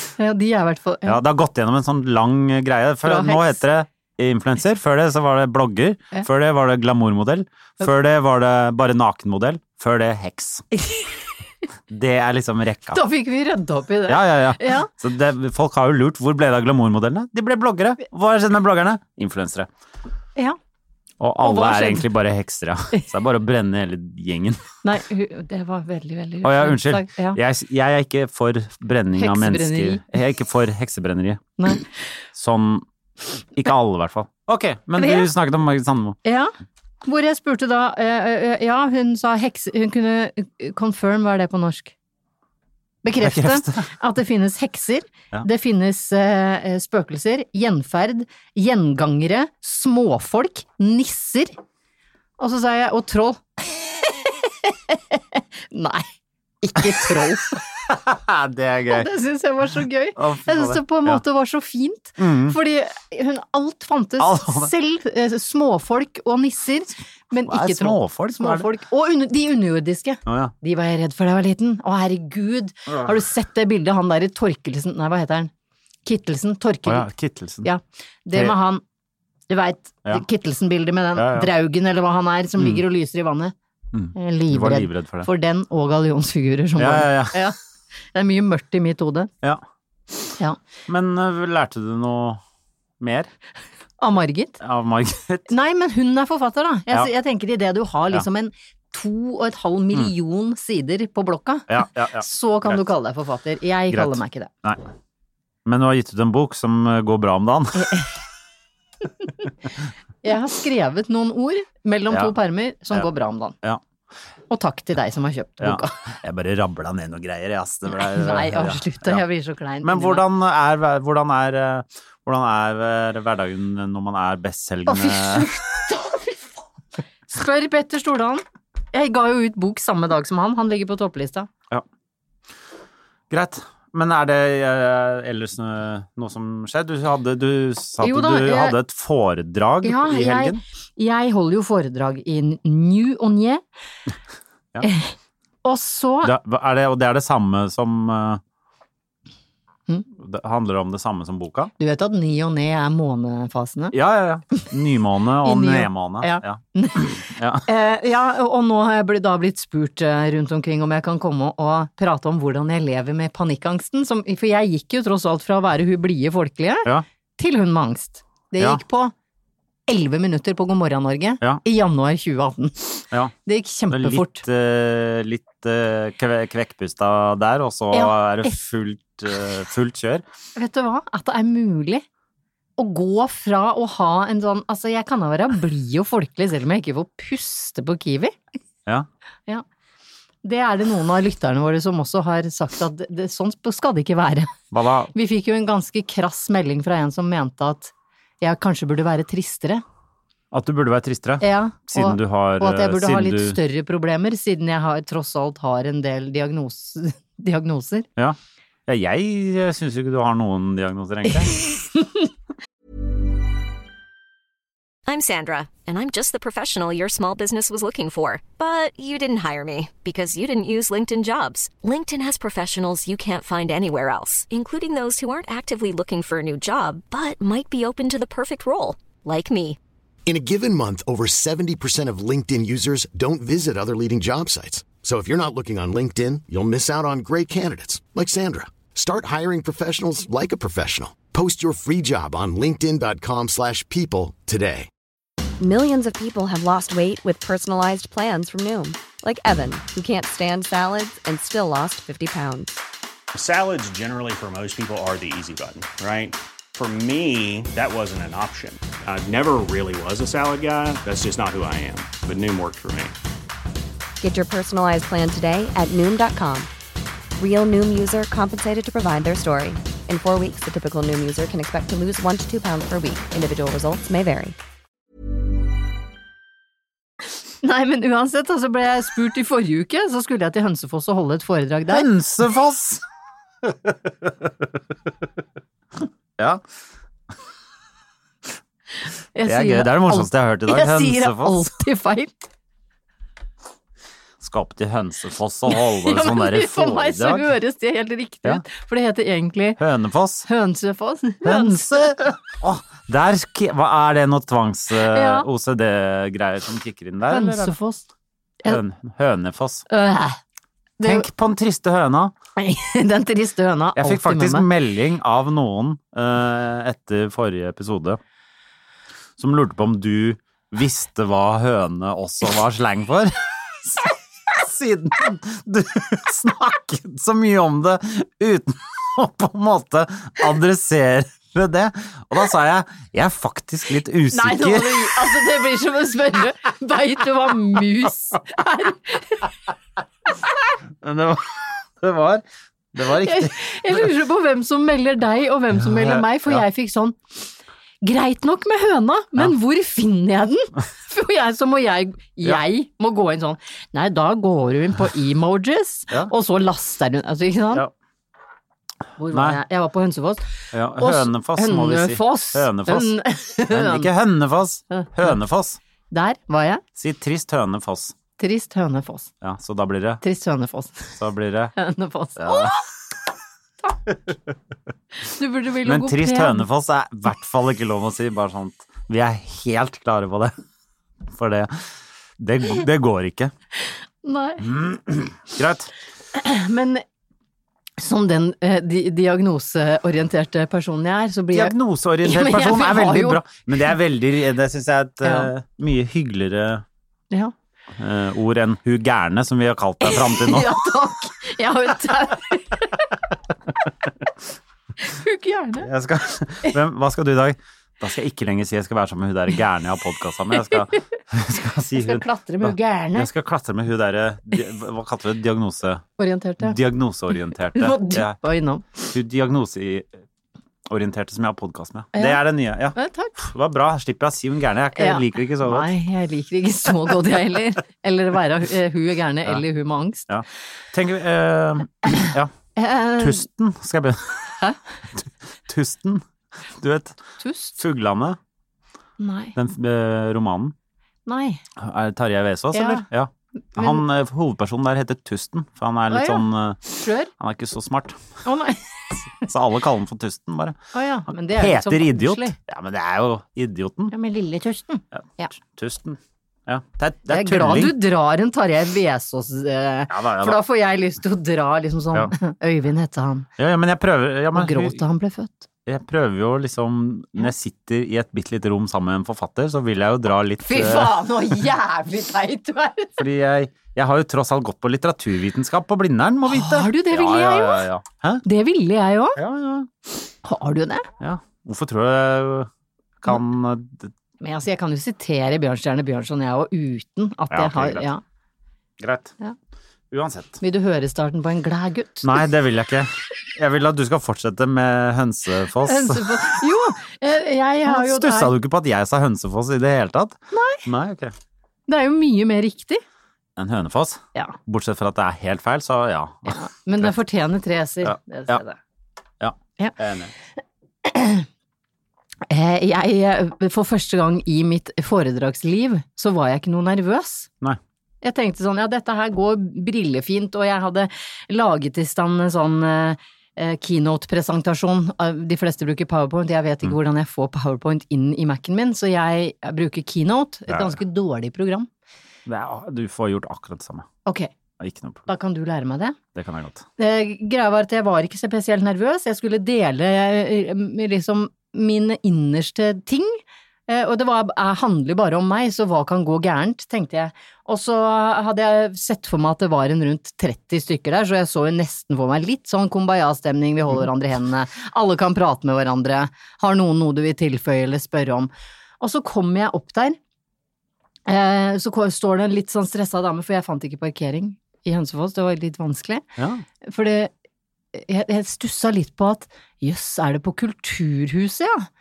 ja. De er i hvert fall Ja, ja. det har gått gjennom en sånn lang greie. Før, Fra nå heks. heter det influenser. Før det så var det blogger. Ja. Før det var det glamourmodell. Før det var det bare nakenmodell. Før det heks. Det er liksom rekka. Da fikk vi rydda opp i det. Ja, ja, ja. Ja. Så det, folk har jo lurt. Hvor ble det av glamourmodellene? De ble bloggere. Hva har skjedd med bloggerne? Influensere. Ja. Og Og alle hva har er skjedd? egentlig bare hekser, ja. Så det er bare å brenne hele gjengen. Nei, hu- det var veldig, veldig Å ja, uskjønt unnskyld. sagt. Ja. Jeg, jeg er ikke for brenning av mennesker. Heksebrenneri. Jeg er ikke for heksebrenneri. Nei. Sånn Ikke alle, i hvert fall. Ok, men Ja. du snakket om Margit Sandemo. Ja, hvor jeg spurte da eh, eh, Ja, hun sa hekse... Hun kunne eh, confirm, hva er det på norsk? Bekrefte, Bekrefte. at det finnes hekser, Ja. det finnes eh, eh, spøkelser, gjenferd, gjengangere, småfolk, nisser. Og så sa jeg og troll. Nei, ikke troll. det er gøy. Og det syns jeg var så gøy. Å, fy Jeg syns fader. det på en måte var så fint, Ja. Mm. fordi hun alt fantes. Alt. Selv eh, småfolk og nisser, men Hva er ikke troll. småfolk? Hva er det? Småfolk. Og under, de underjordiske. Å, ja. De var jeg redd for da jeg var liten. Å, herregud. Har du sett det bildet han der i Torkelsen Nei, hva heter han? Kittelsen? Å, ja. Torkel... Kittelsen. Ja. Det med han Du veit Ja. Kittelsen-bildet med den Ja, ja. draugen eller hva han er, som Mm. ligger og lyser i vannet. Mm. Jeg er Du var Livredd livredd for det. for den og gallionsfigurer som Ja, var ja, ja. Ja. Det er mye mørkt i mitt hode. ja. Ja. Men øh, lærte du noe mer Av Margit. av Margaret? Nei, men hun er forfatter, da. Jeg, Ja. jeg tenker idet du har liksom en to og et halv million Mm. sider på blokka, Ja, ja, ja. så kan Greit. du kalle deg forfatter. Jeg Greit. kaller meg ikke det. Nei. Men du har gitt ut en bok som øh, går bra om dagen. Jeg har skrevet noen ord mellom Ja. to permer som Ja. går bra om dagen. Ja. Og takk til deg som har kjøpt Ja. boka. Jeg bare rabla ned noen greier, jeg, ass. Det ble, Nei, ja, slutt, ja. jeg blir så klein. Men inni meg. hvordan er, hver- hvordan er, eh, hvordan er eh, hverdagen når man er Å, fy bestselgende slutt! Å, fy faen! Spør Petter Stordalen. Jeg ga jo ut bok samme dag som han. Han ligger på topplista. Greit. Men er det eh, ellers noe, noe som skjer? Du, hadde, du sa at Jo da, du jeg- hadde et foredrag Ja, i helgen. jeg, jeg holder jo foredrag i New Onye. Ja. Og så Det, er det, og det er det samme som eh, Hm? Det handler om det samme som boka? Du vet at ny og ne er månefasene? Ja, ja, ja. Nymåne I og ny- nedmåne. ja. Ja. Eh, ja, og og nå har jeg blitt- da blitt spurt eh, rundt omkring om jeg kan komme og prate om hvordan jeg lever med panikkangsten. Som, for jeg gikk jo tross alt fra å være hun blide folkelige Ja. til hun med angst. Det Ja. gikk på elleve minutter på God morgen Norge Ja. i januar 2018. Ja. Det gikk Det er kjempefort. Litt, eh, litt eh, kve, kvekkpusta der, og så Ja. er det fullt, eh, fullt kjør. Vet du hva? At det er mulig å gå fra å ha en sånn Altså, jeg kan da være blid og folkelig selv om jeg ikke får puste på Kiwi. Ja. Ja. Det er det noen av lytterne våre som også har sagt at det, det, sånn skal det ikke være. Hva da? Vi fikk jo en ganske krass melding fra en som mente at jeg kanskje burde være tristere. At du burde være tristere? Ja, Siden og, du har eh, og at jeg burde siden ha litt du- større problemer, siden jeg har, tross alt har en del diagnos, diagnoser. Ja. ja jeg syns jo ikke du har noen diagnoser, egentlig. I'm Sandra, and I'm just the professional your small business was looking for. But you didn't hire me because you didn't use LinkedIn jobs. LinkedIn has professionals you can't find anywhere else, including those who aren't actively looking for a new job but might be open to the perfect role, like me. In a given month, over 70% of LinkedIn users don't visit other leading job sites. So if you're not looking on LinkedIn, you'll miss out on great candidates like Sandra. Start hiring professionals like a professional. Post your free job on linkedin.com/people slash people today. Millions of people have lost weight with personalized plans from Noom, like Evan, who can't stand salads and still lost 50 pounds. Salads, generally, for most people, are the easy button, right? For me, that wasn't an option. I never really was a salad guy. That's just not who I am. But Noom worked for me. Get your personalized plan today at Noom.com. Real Noom user compensated to provide their story. In four weeks, the typical Noom user can expect to lose one to two pounds per week. Individual results may vary. Nei, men uansett, altså ble jeg spurt i forrige uke, så skulle jeg til Hønsefoss og holde et foredrag der. Hønsefoss! ja, Jeg det er sier gøy. Det er det alt- morsomste jeg har hørt i dag. Jeg sier det Hønsefoss. alltid feil. Skal opp til Hønsefoss og holde Ja, sånn men derre For meg så foredrag. høres det helt riktig Ja. ut, for det heter egentlig Hønefoss. Hønsefoss. Hønse! Åh, der, ki- hva Er det noe eh, Ja. tvangs-OCD-greier som kicker inn der? eller er det- Hønsefoss. Høn, Hønefoss. Øh, det, Tenk på den triste høna. den triste høna er Jeg alltid fikk med faktisk meg. melding av noen eh, etter forrige episode som lurte på om du visste hva høne også var slang for. Siden du snakket så mye om det uten å på en måte adressere det. Og da sa jeg jeg er faktisk litt Nei, nå må usikker. du, altså, det blir som å spørre Veit du hva mus er? Men det var, det var, det var Jeg, riktig. jeg lurer på hvem som melder deg, og hvem som melder meg, for Ja. jeg fikk sånn Greit nok med høna, men hvor finner jeg den? For jeg, så må jeg, jeg må gå inn sånn, nei, da går du inn på emojis, Ja. og så laster du, altså ikke sant? Ja. Hvor var Nei. jeg? Jeg var på Hønsefoss. Ja, Og s- Hønefoss, må vi si. Hønefoss. Hønefoss. Høn- Men ikke Hønefoss. Hønefoss. Der var jeg. Si trist Hønefoss. Trist Hønefoss. Ja, så da blir det Trist Hønefoss. Så blir det Hønefoss. ja. Du burde bli Men logoped. trist Hønefoss er i hvert fall ikke lov å si, bare sånn Vi er helt klare på det. For det Det, det går ikke. Nei. Greit. Men som den eh, di diagnoseorienterte personen jeg er, så blir jeg Ja, Diagnoseorientert men jeg- person er vi har veldig jo- bra. Men det er veldig Det syns jeg er et Ja. eh, mye hyggeligere Ja, eh, ord enn 'hu gærne', som vi har kalt deg fram til nå. ja takk. Jeg har jo tau. Hugg gjerne. Jeg skal, hvem, hva skal du i dag? Da skal jeg ikke lenger si jeg skal være sammen med hun der gærne jeg har podkasta med. Jeg skal, jeg skal si Jeg skal hun klatre med hugg gjerne. Jeg skal klatre med hun derre di- Hva kalte vi det? Diagnose? Orienterte. Diagnoseorienterte. Du må Det er dyppe innom. Hun diagnoseorienterte som jeg har podkast med. Ja. Det er det nye. Ja. Ja, takk. Det var bra. Slipper jeg å si hun gærne. Jeg, er ikke, Ja. jeg liker det ikke så godt. Nei, jeg liker ikke så godt jeg heller. Eller være eh, hun er gærne, eller hun med angst. Ja. Tenk eh, Ja. Eh, Tusten skal jeg begynne. Tu- Tusten. Du vet Tust? Fuglane, Eh, Nei. den eh, romanen. Nei. Er det Tarjei Vesaas, Ja. eller? Ja. Han, eh, hovedpersonen der heter Tusten, for han er litt Å, ja. sånn eh, Skjør? Han er ikke så smart. Å nei. Så alle kaller han for Tusten, bare. Å ja, men det er jo ikke så Heter idiot. koselig. Ja, men det er jo idioten. Ja, men lille Tusten. Ja. Tusten. Ja. Det er, det Jeg er er glad tulling. du drar en Tarjei Vesaas, eh, Ja da, ja for da. da får jeg lyst til å dra liksom sånn Øyvind het han, Ja, ja, men jeg prøver ja, men, og gråt da han ble født. Jeg prøver jo liksom Når jeg sitter i et bitte lite rom sammen med en forfatter, så vil jeg jo dra litt Fy eh, faen, så jævlig teit du er! Fordi jeg, jeg har jo tross alt gått på litteraturvitenskap på Blindern, må vite. Har du det, ville ja, jeg ja, ja, ja. Hæ? Det ville jeg òg. Ja, ja. Har du det? ja. Hvorfor tror du jeg kan eh, Men altså, jeg kan jo sitere Bjørnstjerne Bjørnson, jeg òg, uten at Ja, jeg ok, har greit. ja. Greit. Ja. Uansett. Vil du høre starten på en gladgutt? Nei, det vil jeg ikke. Jeg vil at du skal fortsette med Hønsefoss. Jo, eh, jeg har jo det Stussa er, du ikke på at jeg sa Hønsefoss i det hele tatt? Nei. Nei, ok. det er jo mye mer riktig. En hønefoss? Ja. Bortsett fra at det er helt feil, så ja. ja. Men det fortjener tre s-er. Ja. Det Ja. ser jeg. Jeg er enig. Eh, Jeg, eh, for første gang i mitt foredragsliv, så var jeg ikke noe nervøs. Nei. Jeg tenkte sånn, ja, dette her går brillefint, og jeg hadde laget i stand en sånn eh, eh, keynote-presentasjon. Eh, De fleste bruker powerpoint, jeg Mm. vet ikke hvordan jeg får powerpoint inn i Mac-en min, så jeg bruker keynote, et Ja, ja. ganske dårlig program. Det er, du får gjort akkurat det samme. Ok, Ikke noe problem. da kan du lære meg det. Det kan jeg godt. Eh, Greia var at jeg var ikke spesielt nervøs. Jeg skulle dele eh, liksom mine innerste ting. Eh, Og det var, eh, handler bare om meg, så hva kan gå gærent, tenkte jeg. Og så hadde jeg sett for meg at det var en rundt 30 stykker der, så jeg så jo nesten for meg litt sånn kumbaya-stemning, vi holder hverandre i hendene, alle kan prate med hverandre, har noen noe du vil tilføye eller spørre om. Og så kommer jeg opp der, eh, så ko- står det en litt sånn stressa dame, for jeg fant ikke parkering i Hønsefoss, det var litt vanskelig. Ja. For det, jeg, jeg stussa litt på at jøss, er det på Kulturhuset, ja?